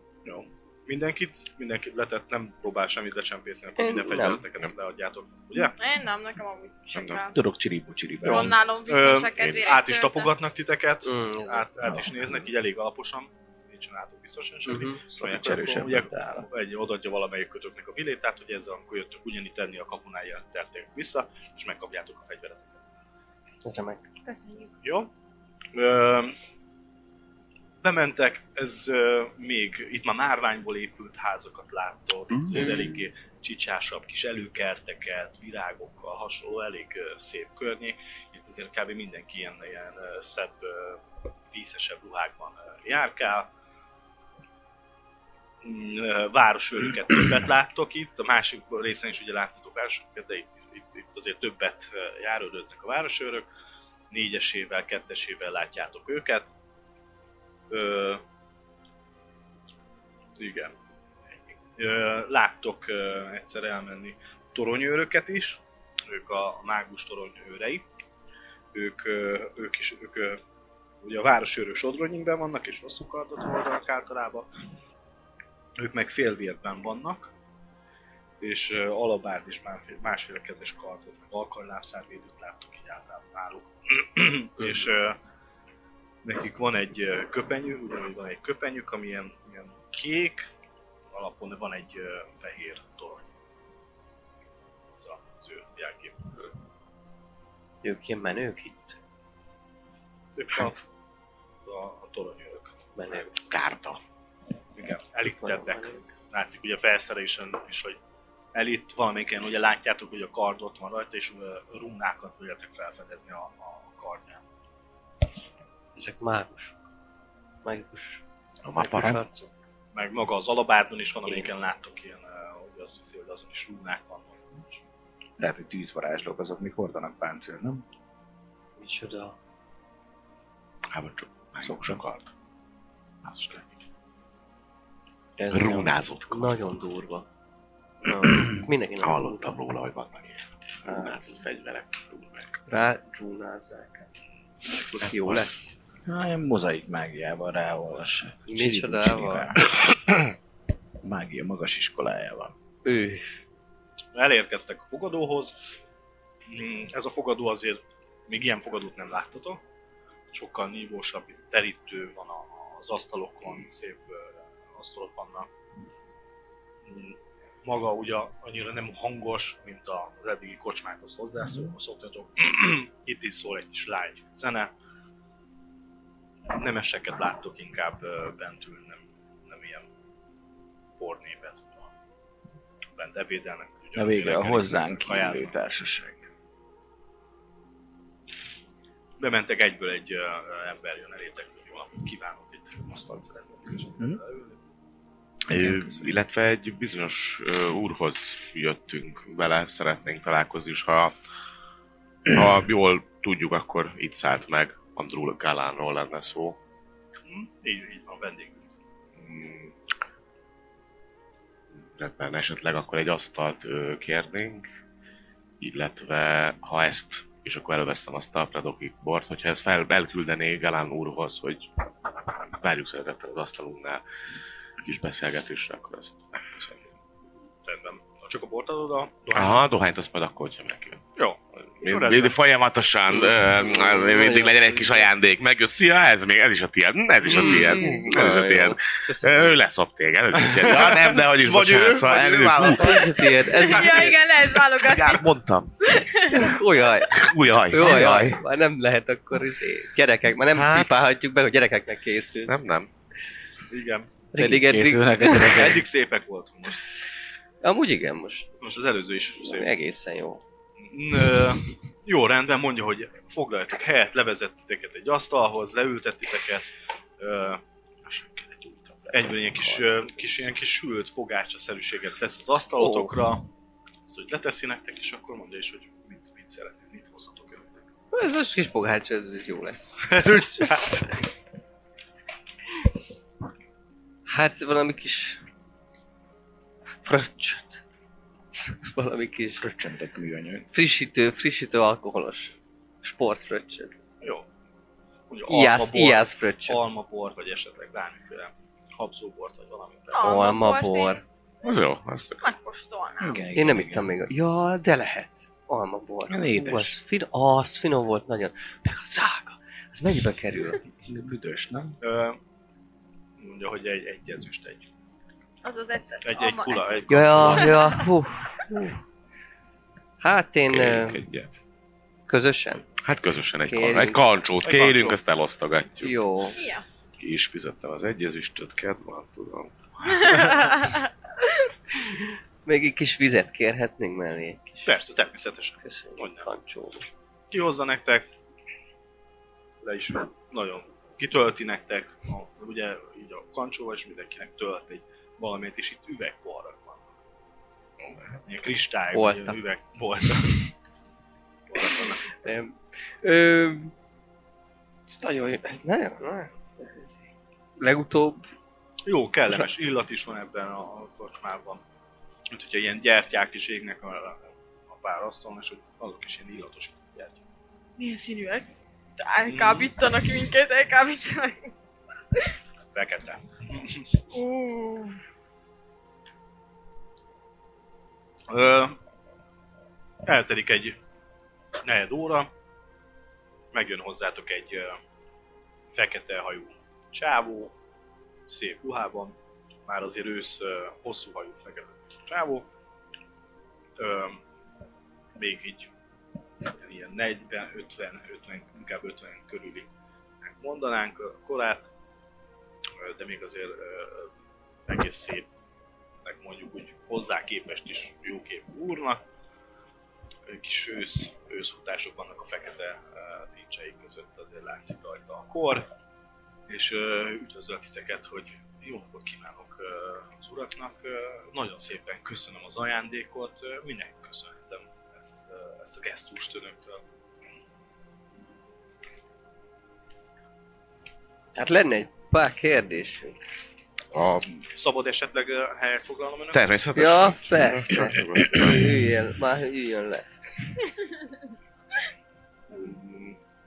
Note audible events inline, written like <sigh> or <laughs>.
Jó. Mindenkit, mindenkit letett, nem próbál semmit lecsempészni, akkor Én minden nem. fegyverleteket leadjátok, ugye? Én nem, nekem amúgy sem Nem. kell. Tudok Szóval csiribú csiribú. Jól nálom Ö, viszont a kedvére. át is tapogatnak titeket, Mm, át, át is néznek, így elég alaposan, nincsen átok biztosan semmi. Mhm. Szóval Szóval akkor erősebb ugye lett áll. egy odaadja valamelyik kötöknek a bilétát, hogy ezzel amikor jöttök ugyanígy tenni a kapunáját, terték vissza, és megkapjátok a fegyveret. Ez remek. Köszönjük. Jó. Ö, bementek, ez ö, még itt már márványból épült házakat láttok, mm. eléggé csicsásabb kis előkerteket, virágokkal hasonló, elég ö, szép környék. Itt azért kb. mindenki ilyen, ilyen ö, szebb, ö, díszesebb ruhákban ö, járkál. Mm, ö, Városőröket többet láttok itt, a másik részen is ugye láttatok városőröket, de itt, itt, itt azért többet ö, járőröznek a városőrök négyesével, kettesével látjátok őket. Ö, igen. Ö, láttok ö, egyszer elmenni toronyőröket is, ők a, a mágus toronyőrei. Ők, ö, ők is, ők ö, ugye a városőrök sodronyingben vannak, és hosszú kardot hordanak általában. Ők meg félvértben vannak, és ö, alabárd és másfél, másfél kezes kardot, meg alkarlábszárvédőt láttok így általában náluk. és ö, nekik van egy ö, köpenyük, ugyanúgy van egy köpenyük, ami ilyen, ilyen kék, alapon van egy ö, fehér torony. Ez az ő jelkép. Ők ilyen menők itt? Ők a, a, a toronyőrök. Menők. Kárta. Igen, Nagyon elittebbek. menők. látszik ugye a felszerelésen is, hogy elit valamelyiken ugye látjátok, hogy a kard ott van rajta, és ö, runákat tudjátok felfedezni a, a kardján. Ezek mágus. Mágikus. A mágikus mapara. arcok. Meg maga az alabárdon is van, amelyiken láttok ilyen, ö, hogy azt hiszi, hogy azon is runák vannak. Lehet, hogy tűzvarázslók azok, mi hordanak páncél, nem? Micsoda. Hát, vagy csak Sok sokat. az se lehet. Ez Rúnázott nagyon- kard. Nagyon durva. Nagyon- Mindenkinek Hallottam róla, hogy vannak ilyen Á. rúnázott fegyverek, rúnák. Rá dzsúnázzák. Akkor Jó lesz. Hát, ilyen mozaik mágiával ráolvas. Csiribú Micsodával? <coughs> csiribá. Mágia magas iskolájával. Ő. Elérkeztek a fogadóhoz. Mm, Ez a fogadó azért, még ilyen fogadót nem láttatok. Sokkal nívósabb terítő van a- az asztalokon, szép ö, asztalok vannak. Mm, Maga ugye annyira nem hangos, mint az eddigi kocsmákhoz Mhm. hozzászólva szoktatok. <clears throat> Itt is szól egy kis lágy zene. Nemeseket láttok inkább ö, bentül, nem, nem ilyen pornépet. Bent ebédelnek. Na végre a reggelisznek, hozzánk kajáznak. illő társaság. bementek egyből egy ö, ö, ember jön elétek, hogy valamit kívánok, egy asztalt szeretnék. és Mhm. leülni. Ö, Illetve egy bizonyos ö, úrhoz jöttünk vele, szeretnénk találkozni, és ha, ha jól tudjuk, akkor itt szállt meg. Andrul Galánról lenne szó. Hm? Így, így van, vendégünk. Mm. Rendben, esetleg akkor egy asztalt ö, kérnénk, illetve ha ezt, és akkor előveszem azt a predoki bort, hogyha ezt fel, elküldené Galán úrhoz, hogy várjuk szeretettel az asztalunknál kis beszélgetésre, akkor azt köszönjük. Rendben. Ha csak a bort adod a dohány- Aha, a dohányt azt majd akkor, hogyha neki. Jó. Mind, rendben. mind, folyamatosan ö, ö, mindig legyen egy kis ajándék, megjött, szia, ez még, ez is a tiéd, Mm, ez is a tiéd, Mm, ez is a Nagyon jó. tiéd. Ő leszop téged, ez is téged. Ja, nem, de hogy is, Vagy bocsánat, ő, szóval vagy ő elő- Ez az is a tiéd, ez is a Ja, tiéd. igen, lehet válogatni. Mindjárt mondtam. Ujjaj, Ujjaj, ujjaj, ujjaj. már nem lehet akkor izé. Gyerekek, már nem Hát. hát. pipálhatjuk be, hogy gyerekeknek készül. Nem, nem. Igen. Pedig eddig, Készülnek a gyerekek. Eddig szépek voltunk most. amúgy igen, most Most az előző is szép. Hm, egészen jó. Ö, jó, rendben, mondja, hogy foglaltok helyet, levezettiteket egy asztalhoz, leültettiteket. Ö, egyből ilyen kis, ö, kis, ilyen kis sült pogácsaszerűséget tesz az asztalotokra. Ezt, hogy leteszi nektek, és akkor mondja is, hogy mit, mit szeretnék, mit hozhatok <laughs> önöknek. Ez az kis pogács, ez ez jó lesz. Hát valami kis... Fröccsöt. <laughs> Valami kis Fröccsöntött műanyag. frissítő, frissítő alkoholos. Sportfröccsöt. Jó. Mondja, Iász, almabor, iász fröccsöt. almabor, vagy esetleg bármiféle habzóbort vagy valamit. Ah, Almabor. Az jó, az hát Megkóstolnám. Igen, Én nem igen. ittam még. a- Ja, de lehet. Almabor. Olyan Hú, édes. Az, fin- az finom volt nagyon. Meg az drága. Az mennyibe kerül? Büdös, nem? Ö, mondja, hogy egy, egy ezüst, egy, Az az egyszer. egy, egy kula, egy Ja, ja, ja. Hú. Hú. Hát én kérjünk ö, egyet. közösen. Hát közösen egy, Kérjünk. kérjünk. egy kancsót Egy kérünk, kancsót. azt elosztogatjuk. Jó. Ja. Ki is fizettem az egy ezüstöt, kedvan, tudom. Még egy kis vizet kérhetnénk mellé. Persze, természetesen. Köszönöm. Mondjam. Kancsó. Kihozza nektek, le is nagyon kitölti nektek, a, ugye így a kancsóval is mindenkinek tölt egy valamit, és itt üvegporrak van. Ilyen kristály, vagy Voltak. ilyen üveg volt. <laughs> Nem. Ö, ez nagyon jó. Ez nagyon, nagyon. ez- Legutóbb Jó, kellemes illat is van ebben a a kocsmában. Mint hogyha ilyen gyertyák is égnek a, a pár asztalon, és hogy azok is ilyen illatos gyertyák. Milyen színűek? Elkábítanak minket, elkábítanak. Fekete. Uh. Ö, eltelik egy negyed óra, megjön hozzátok egy ö, fekete hajú csávó, szép ruhában, már azért ősz ö, hosszú hajú fekete csávó, ö, még így ilyen 40, 50, 50, inkább 50 körüli mondanánk a korát, ö, de még azért ö, egész szép meg mondjuk úgy hozzá képest is jóképű úrnak. Egy Kis ősz, őszhutások vannak a fekete eh, tincsei között, azért látszik rajta a kor. És eh, üdvözlök titeket, hogy jó napot kívánok eh, az uraknak. Eh, Nagyon szépen köszönöm az ajándékot, Eh, minek köszönhetem ezt, eh, ezt a gesztust önöktől. Hát lenne egy pár kérdésünk. A Szabad esetleg eh, helyet foglalnom önöknek? természetesen. Ja, persze. Üljön, már üljön le. Mm,